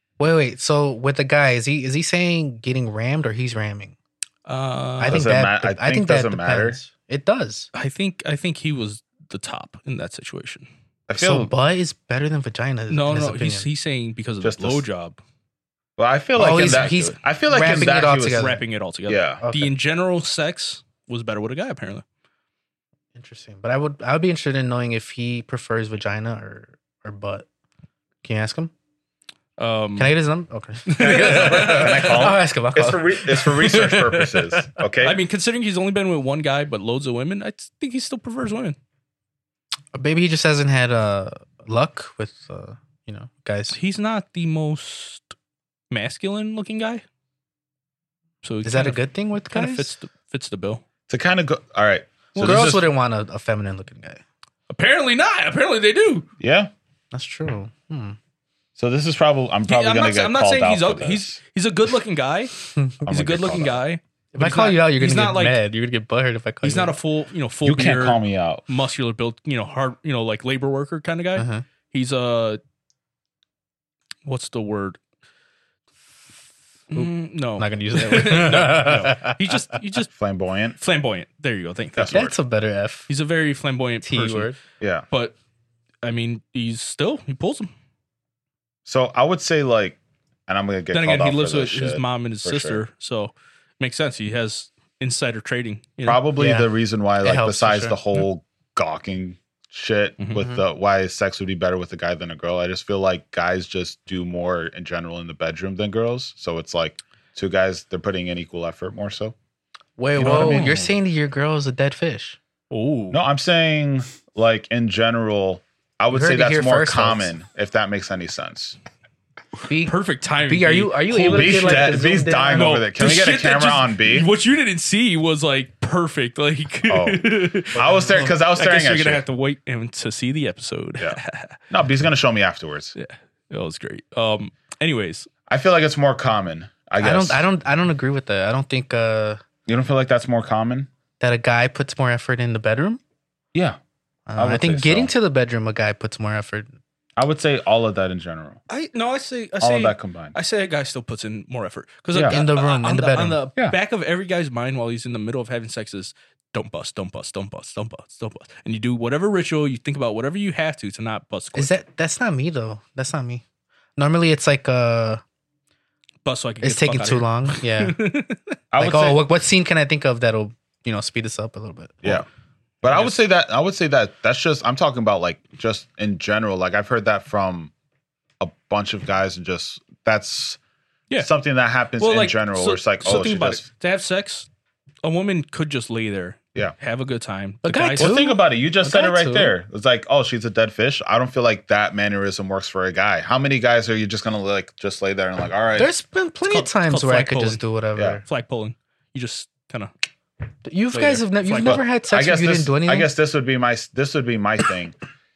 wait, wait. So with the guy, is he is he saying getting rammed or he's ramming? Uh, I think Doesn't that ma- de- I I think think that doesn't matter. depends. It does. I think I think he was the top in that situation. I So feel butt is better than vagina. No, in his no, he's opinion. he's saying because of Just the the- blowjob, well, I feel Oh, like in he's- that he's I feel like in wrapping that it all he was, together. wrapping it all together. Uh, yeah. Okay. the in general sex was better with a guy apparently. Interesting. But I would I would be interested in knowing if he prefers vagina or or butt. Can you ask him? Um, Can I get his number? Okay. Can I get his number? Can I call him? I'll ask him. I'll It's call for him. re- it's for research purposes. Okay, uh, I mean, considering he's only been with one guy but loads of women, I think he still prefers women. Maybe he just hasn't had uh luck with uh you know guys. He's not the most masculine looking guy, so he Is that kind a of- good thing with kind of guys? fits the, fits the bill? to kind of go. All right, so Well, this girls is- wouldn't want a, a feminine looking guy. Apparently not. Apparently they do. yeah. That's true. Hmm. So this is probably I'm probably I'm gonna not, get I'm not called saying out he's for ugly. this. He's he's a good looking guy. if I'm He's a gonna get good looking called out. guy. but I he's call not- you out, you're gonna he's get not like- mad. You're gonna get butthurt if I call He's you. not a full you know full You can't beard, call me out. muscular built you know hard you know like labor worker kind of guy. Uh-huh. He's a what's the word? Mm, no, I'm not gonna use that. No, Word. no. He just he just Flamboyant. flamboyant. There you go. Thank you. That's That's a better F. He's a very flamboyant T person, word. Yeah. but I mean, he's still he pulls him. So I would say like, and I'm gonna get Then called again, he out lives for with this his shit. mom and his for sister, so makes sense. He has insider trading. You know? Probably Yeah. the reason why, like, helps for besides sure. Mm-hmm. the whole gawking shit Mhm. with the why sex would be better with a guy than a girl, I just feel like guys just do more in general in the bedroom than girls. So it's like two guys, they're putting in equal effort more so. Wait, You know what I whoa! mean? You're saying that your girl is a dead fish. Oh, No, I'm saying like in general, I would You heard say it that's here more first, folks. common if that makes any sense. B, perfect timing. B, are you are you Holy able to B's, get like dead- the B's zoomed in dying on- over there. Can we get a shit that camera just- on B? What you didn't see was like perfect. Like Oh. I was there because I was I guess staring you're gonna at you. have to wait and to see the episode. Yeah. no, B's gonna show me afterwards. that was great. Um, anyways, I feel like it's more common. I guess I don't I don't I don't agree with that. I don't think uh You don't feel like that's more common? that a guy puts more effort in the bedroom. Yeah. I Uh, I, would think say getting so. to the bedroom, a guy puts more effort. I would say all of that in general. I no, I say I All say of that combined. I say a guy still puts in more effort because Yeah. In the room, in the on bedroom. the Yeah. back of every guy's mind while he's in the middle of having sex is don't bust, don't bust, don't bust, don't bust, don't bust, and you do whatever ritual you think about whatever you have to to not bust. quick. Is that that's not me though? That's not me. Normally, it's like uh, bust so I can it's get the taking fuck too long. Yeah. outta here. I like, would oh, say, what, what scene can I think of that'll you know speed this up a little bit? yeah. But I I would guess- say that I would say that that's just I'm talking about like just in general. Like I've heard that from a bunch of guys and just that's Yeah. something that happens in general so- where it's like, so oh, think she about just it. to have sex, a woman could just lay there, Yeah. have a good time. A The guy guy's- too. well, think about it. You just A said guy it right too. there. It's like, oh, she's a dead fish. I don't feel like that mannerism works for a guy. How many guys are you just gonna like just lay there and like, all right, There's been plenty called- of times it's called where I flag could just do whatever. flag pulling. You just kind of You Later. guys have never you've Flag- never had I sex guess if you this, didn't do anything. I guess this would be my this would be my thing.